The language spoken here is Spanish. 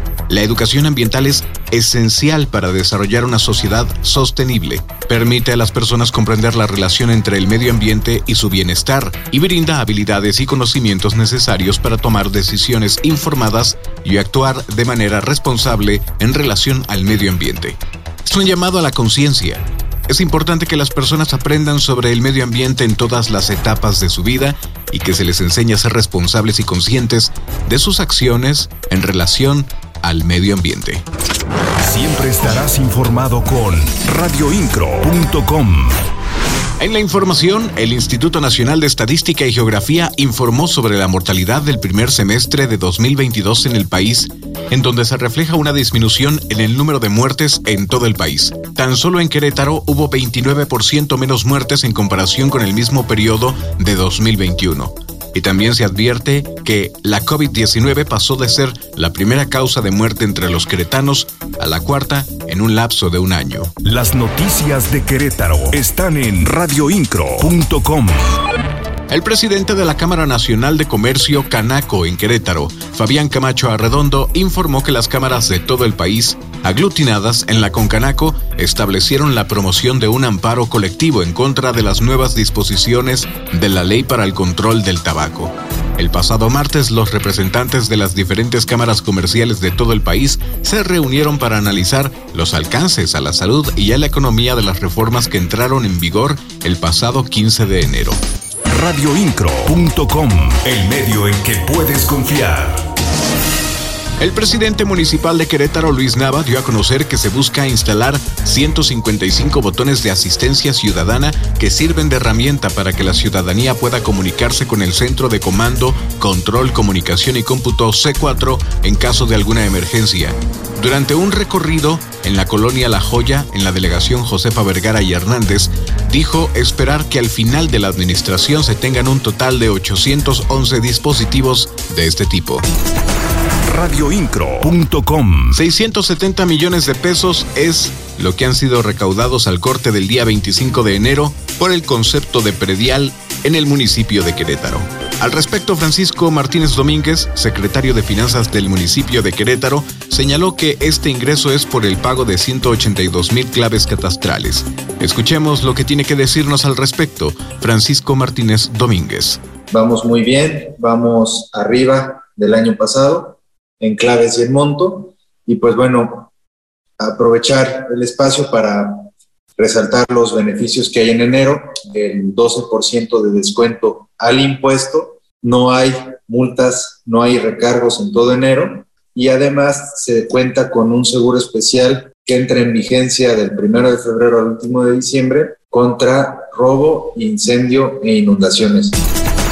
La educación ambiental es esencial para desarrollar una sociedad sostenible. Permite a las personas comprender la relación entre el medio ambiente y su bienestar y brinda habilidades y conocimientos necesarios para tomar decisiones informadas y actuar de manera responsable en relación al medio ambiente. Es un llamado a la conciencia. Es importante que las personas aprendan sobre el medio ambiente en todas las etapas de su vida y que se les enseñe a ser responsables y conscientes de sus acciones en relación al medio ambiente. Siempre estarás informado con radioincro.com. En la información, el Instituto Nacional de Estadística y Geografía informó sobre la mortalidad del primer semestre de 2022 en el país, en donde se refleja una disminución en el número de muertes en todo el país. Tan solo en Querétaro hubo 29% menos muertes en comparación con el mismo periodo de 2021. Y también se advierte que la COVID-19 pasó de ser la primera causa de muerte entre los queretanos a la cuarta en un lapso de un año. Las noticias de Querétaro están en radioincro.com. El presidente de la Cámara Nacional de Comercio Canaco en Querétaro, Fabián Camacho Arredondo, informó que las cámaras de todo el país, aglutinadas en la Concanaco, establecieron la promoción de un amparo colectivo en contra de las nuevas disposiciones de la Ley para el Control del Tabaco. El pasado martes, los representantes de las diferentes cámaras comerciales de todo el país se reunieron para analizar los alcances a la salud y a la economía de las reformas que entraron en vigor el pasado 15 de enero radioincro.com, el medio en que puedes confiar. El presidente municipal de Querétaro, Luis Nava, dio a conocer que se busca instalar 155 botones de asistencia ciudadana que sirven de herramienta para que la ciudadanía pueda comunicarse con el Centro de Comando, Control, Comunicación y Cómputo C4 en caso de alguna emergencia. Durante un recorrido en la colonia La Joya, en la delegación Josefa Vergara y Hernández, dijo esperar que al final de la administración se tengan un total de 811 dispositivos de este tipo radioincro.com. 670 millones de pesos es lo que han sido recaudados al corte del día 25 de enero por el concepto de predial en el municipio de Querétaro. Al respecto, Francisco Martínez Domínguez, secretario de Finanzas del municipio de Querétaro, señaló que este ingreso es por el pago de 182 mil claves catastrales. Escuchemos lo que tiene que decirnos al respecto Francisco Martínez Domínguez. Vamos muy bien, vamos arriba del año pasado en claves y en monto. Y pues bueno, aprovechar el espacio para resaltar los beneficios que hay en enero, el 12% de descuento al impuesto, no hay multas, no hay recargos en todo enero y además se cuenta con un seguro especial que entra en vigencia del 1 de febrero al último de diciembre contra robo, incendio e inundaciones